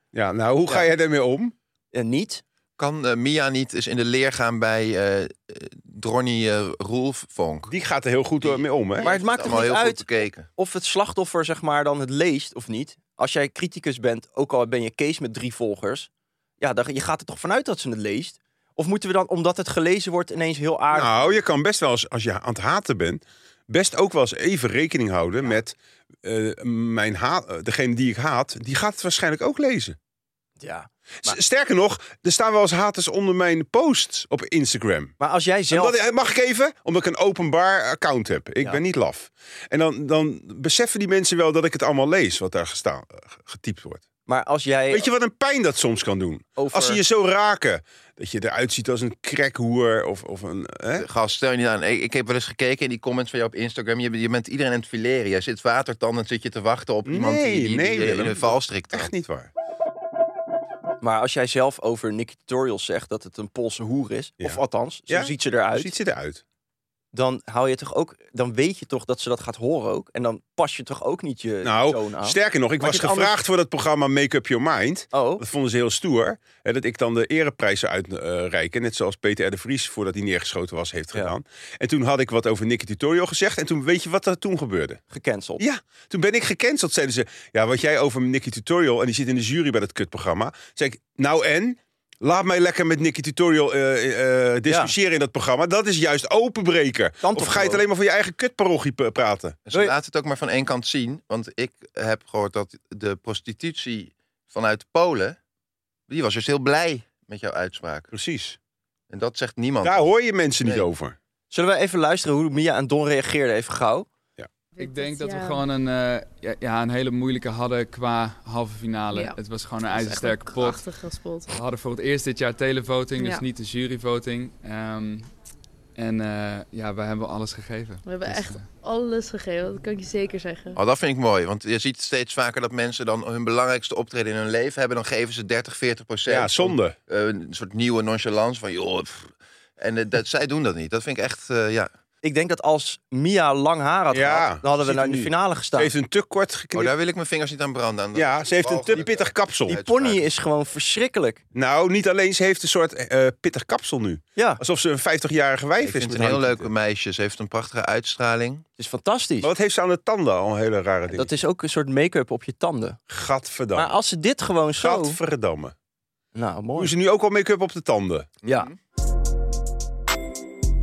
Ja, nou, hoe ga Ja. jij daarmee om? En niet. Kan eh, Mia niet eens in de leer gaan bij eh eh, Dronnie eh, Roelfvonk? Die gaat er heel goed mee om, hè? Maar het maakt toch Allemaal niet heel goed uit bekeken. of het slachtoffer zeg maar dan het leest of niet. Als jij criticus bent, ook al ben je Kees met drie volgers. Ja, dan, je gaat er toch vanuit dat ze het leest? Of moeten we dan, omdat het gelezen wordt, ineens heel aardig... Nou, je kan best wel eens, als je aan het haten bent, best ook wel eens even rekening houden met eh, mijn haat, eh, degene die ik haat, die gaat het waarschijnlijk ook lezen. Ja. S- Sterker nog, er staan wel eens haters onder mijn posts op Instagram. Maar als jij zelf... Omdat- eh, mag ik even? Omdat ik een openbaar account heb. Ik Ja. ben niet laf. En dan, dan beseffen die mensen wel dat ik het allemaal lees, wat daar gestaan, eh, ge- getypt wordt. Maar als jij Weet je wat een pijn dat soms kan doen? over... Als ze je zo raken, dat je eruit ziet als een krekhoer of, of een... Hè? Gast, stel je niet aan. Ik, ik heb wel eens gekeken in die comments van jou op Instagram. Je, bent- je bent iedereen aan het fileren. Jij zit watertandend, zit je te wachten op iemand die, Nee, die, die, nee, eh, in Willem. een valstrik trapt. Echt niet waar. Maar als jij zelf over Nicky Tutorials zegt dat het een Poolse hoer is... Ja. Of althans, zo Ja. ziet ze eruit. Hoe ziet ze eruit? dan hou je toch ook, dan weet je toch dat ze dat gaat horen ook. En dan pas je toch ook niet je Nou, toon aan. sterker nog, ik eh, Maar dus was is het gevraagd voor dat programma Make Up Your Mind. oh, Dat vonden ze heel stoer. Hè, dat ik dan de ereprijzen uitreiken. Net zoals Peter R. de Vries, voordat hij neergeschoten was, heeft Ja. gedaan. En toen had ik wat over Nicky Tutorial gezegd. En toen weet je wat er toen gebeurde? gecanceld. Ja, toen ben ik gecanceld. Zeiden ze, ja, wat jij over Nicky Tutorial... en die zit in de jury bij dat kutprogramma. Zeg ik, nou en? Laat mij lekker met Nicky Tutorial eh, eh, discussiëren in dat programma. Dat is juist openbreken. Kan of toch ga je het gewoon? alleen maar voor je eigen kutparochie p- praten? Ze laten het ook maar van één kant zien. Want ik heb gehoord dat de prostitutie vanuit Polen... die was dus heel blij met jouw uitspraak. Precies. En dat zegt niemand. Daar hoor je mensen niet Nee. over. Zullen we even luisteren hoe Mia en Don reageerden, even gauw? Ik denk dat we Ja. gewoon een, eh, ja, ja, een hele moeilijke hadden qua halve finale. Ja. Het was gewoon een Dat is echt een ijzersterke pot. Prachtige spot. We hadden voor het eerst dit jaar televoting, dus Ja. niet de juryvoting. Ehm, en eh, ja, we hebben alles gegeven. We hebben Dus, echt eh, alles gegeven, dat kan ik je zeker zeggen. Oh, dat vind ik mooi, want je ziet steeds vaker dat mensen dan hun belangrijkste optreden in hun leven hebben. Dan geven ze 30, 40 procent. eh, Ja, zonde. een soort nieuwe nonchalance van, joh. pff. En eh, dat, zij doen dat niet. Dat vind ik echt, eh, ja. Ik denk dat als Mia lang haar had Ja, gehad, dan hadden we ziet nou in er de nu. finale gestaan. Ze heeft een te kort Oh, geknipt. daar wil ik mijn vingers niet aan branden. Aan dat- ja, ze heeft een te walgelijke- pittig kapsel. Die pony is gewoon verschrikkelijk. Nou, niet alleen, ze heeft een soort eh, pittig kapsel nu. Ja, het Alsof ze een 50-jarige wijf Ik is. nou vind het met een heel haar leuke tieten. meisje. Ze heeft een prachtige uitstraling. is fantastisch. Maar wat heeft ze aan de tanden al een hele rare ding? Dat is ook een soort make-up op je tanden. Gadverdamme. Maar als ze dit gewoon zo... Gadverdamme. Nou, Doen mooi. ze nu ook al make-up op de tanden? Ja,